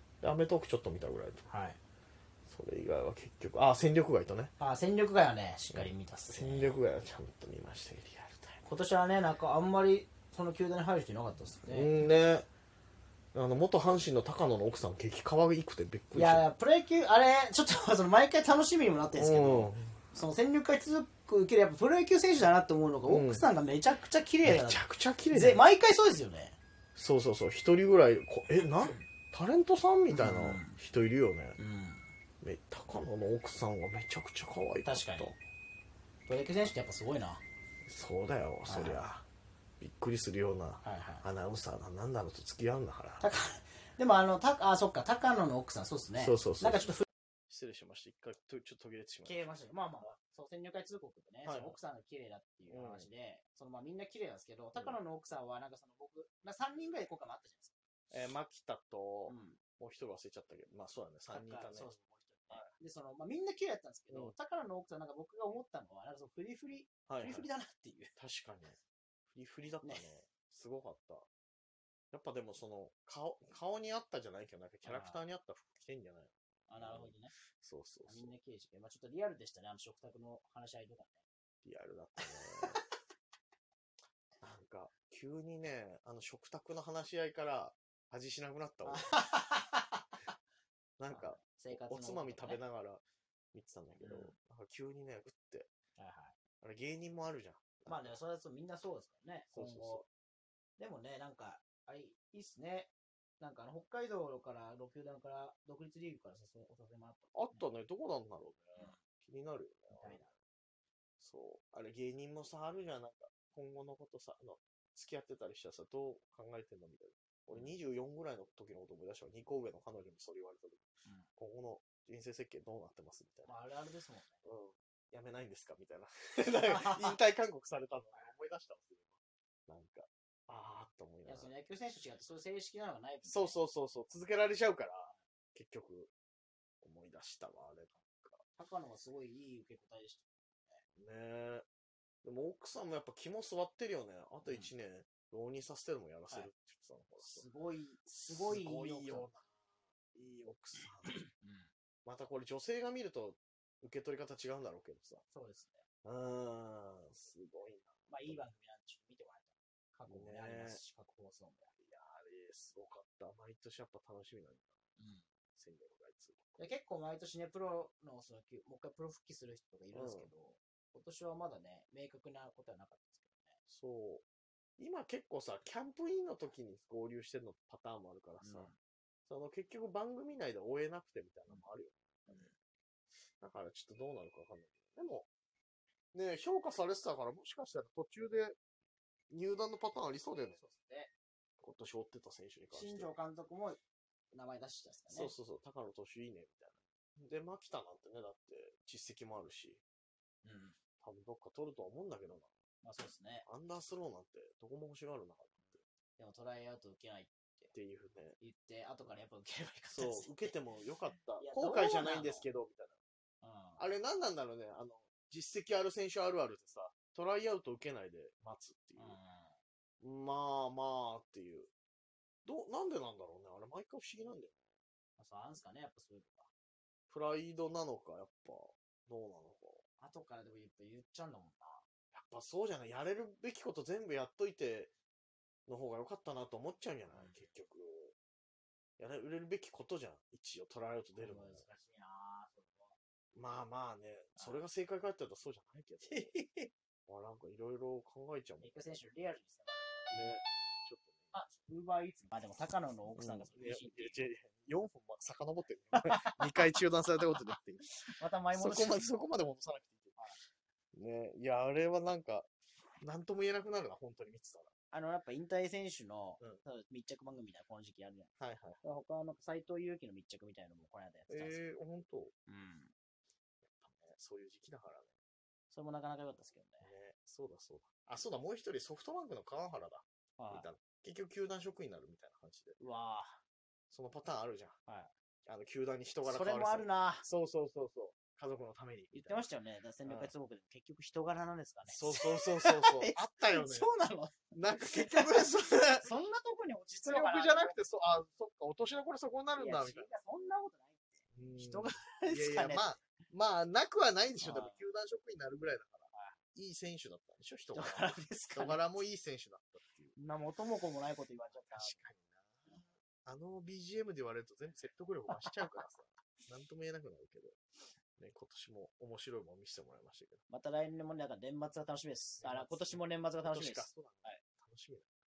でアメトークちょっと見たぐらいとはいそれ以外は結局あ戦力外とねあ戦力外はねしっかり見たっすね戦力外はちゃんと見ましたよリアルタイ今年はねなんかあんまりその球団に入る人いなかったっすムうねんねあの元阪神の高野の奥さん激可愛くてびっくりしいたやいやプロ野球あれちょっとその毎回楽しみにもなってるんですけうどんその戦力外続くけどやっぱプロ野球選手だなって思うのがうん奥さんがめちゃくちゃ綺麗めだなちゃくちゃ綺麗だぜよ毎回そうですよねそうそうそう一人ぐらいこえなんタレントさんみたいな人いるよね、うんめ高野の奥さんはめちゃくちゃ可愛かった確かにプロ野球選手ってやっぱすごいなはそうだよそりゃびっくりするようないはいアナウンサーだなんだろうと付き合うんだから高でもあのたあそっか高野の奥さんそうっすねそうそうそうなんかちょっとふ失礼しました一回とちょっと途切れてしま消えましたけどまあまあそう戦力外通告でね、はいその奥さんが綺麗だっていう話で、そのまあみんな綺麗なんですけど高野の奥さんはなんかその僕な3人ぐらい今回もあったじゃないえー、です牧田と、か、うんもう一人忘れちゃったけどまあそうだね3人いたねそうそうもう一人ねでそのまあ、みんな綺麗だったんですけど、うん高野の奥さんなんか僕が思ったのはなんかそのフリフリはいフはい、リフリだなっていう、確かにフリフリだったねねすごかったやっぱでもその顔顔に合ったじゃないけどなんかキャラクターに合った服着てんじゃないあなるほどねそうそうそうみんな綺麗でしたけど、まあ、ちょっとリアルでしたねあの食卓の話し合いとかねリアルだ ったね。なんか、急にね、あの、食卓の話し合いから味しなくなったわ。なんか、生活のおつまみ食べなながら見てたんだけど、うんなんか急にね、グって、はいはいあれ芸人もあるじゃん。まあね、それはそうみんなそうですからね、そうそう今後そでもね、なんか、あれ、いいっすね。なんかあの、北海道から、6球団から、独立リーグから誘お誘いもあった、あったね、どこなんだろうねうん。気になるよみたいねな。。そう。あれ芸人もさ、あるじゃん。なんか、今後のことさ、あの、付き合ってたりしたらさ、どう考えてんのみたいな。俺24ぐらいの時のこと思い出したわ。2個上の彼女にそれ言われた時。うん今後の人生設計どうなってますみたいなま。あ、あれあれですもんね。うん、やめないん ですかみたいな。なん か引退勧告されたのを思い出したんですよ。なんか、あーっと思いいなや、そがのら。野球選手と違って、そういう正式なのがない、そうう。そうそうそう、続けられちゃうから、結局、思い出したわ、あれ。高野はすごいいい受け答えでしねえ。でも奥さんもやっぱ肝座ってるよね。あと1年、浪人させてでもやらせるって言ってたのかた。らすごい、すごいすごい奥さんよな。いい奥さん。うんまたこれ女性が見ると受け取り方違うんだろうけどさ。そうですね。うーん、すごいな。まあ、いい番組なんで、ちょっと見てもらえたら。過去もね、ねありますし、過去放送も。いやあれ、すごかった。毎年やっぱ楽しみなんだ。うん戦力外通告で結構毎年ね、プロのその球、もう一回プロ復帰する人がいるんですけど、今年はまだね、明確なことはなかったですそう。今結構さ、キャンプインの時に合流してるのパターンもあるからけさ、どね。その結局番組内で終えなくてみたいなのもあるよ、うんだからちょっとどうなるかわかんないけど。でも、ねえ評価されてたからもしかしたら途中で入団のパターンありそうだよね。そうですね。今年追ってた選手に関して新庄監督も名前出してたんですかそうね。そうそう、高野投手いいね、みたいな。で、牧田なんてね、だって実績もあるし、うん。多分どっか取るとは思うんだけどな。まあそうですね。アンダースローなんてどこも欲しがるなっでもトライアウト受けないってていうね。言って、後からやっぱ受ければよかったそうです、ね。受けてもよかったいや。後悔じゃないんですけど、みたいうん。な。あれ何なんだろうね、あの、実績ある選手あるあるでさ、トライアウト受けないで待つっていうう。んまあまあっていう。どう、なんでなんだろうね。あれ毎回不思議なんだよ。まあそうなんですかね、やっぱそういうのプライドなのか、やっぱ、どうなのか。が。後からでもやっぱ言っちゃうんだもんな。やっぱそうじゃない。やれるべきこと全部やっといての方が良かったなと思っちゃうんじゃない結局。やれるべきことじゃん。一応トライアウト出るの難もしいなぁ、それはまあまあね、それが正解かって言ったらそうじゃないけど。まあなんかいろいろ考えちゃうもんね。三笘選手、リアルにさ、ちょっとね。あ、ウーバーイーツ。まあでも、高野の奥さんがそれいや嬉しいっていう。 4分まで遡ってる、ね。2回 中断されたことになっていい。また前そ戻しこまで、てそこまで戻さなくていいけど。ねいや、あれはなんか、なんとも言えなくなるな、本当に見てたあの、やっぱ引退選手のうんそう密着番組みたいな、この時期やるじゃん。ら。はいはい。他の斎藤佑樹の密着みたいなのもこの間やってたんですよ。ええ本当、ねうん。そういう時期だからね。それもなかなか良かったですけどね。ねそうだそうだ。あ、そうだ、もう一人ソフトバンクの川原だ。はいいたの結局球団職員になるみたいな話で。うわそのパターンあるじゃん。はい。あの、球団に人柄ぁ。そ変れわるもあるなそうそうそうそう。家族のために言ってまししたよね。だ戦略中国でも結局人柄なんですかね。そうそうそうそうそう え。あったよね。そうなのなんか結局ね、それ、そんなとこに落ち着出力じゃなくて、そあ、そっか、お年これそこになるいんやだ、違うみたいそんなことない。な。人柄うん、でいやすいかや、ね。まあ、まあ、なくはないでしょ。ではいも、球団職員になるぐらいだから。いい選手 だったんでしょ、人人柄。柄ですか人ね。柄もいい選手だったっていう。そんな元も子もないこと言われちゃった。確かにな。あの BGM で言われると全部説得力増しちゃうから さ。なんとも言えなくなるけど。ね、今年も面白いもん見せてもらいましたけど。また来年もね、なんか年末が楽しみです。あら、今年も年末が楽しみで今年かす。そうだね楽しみだ。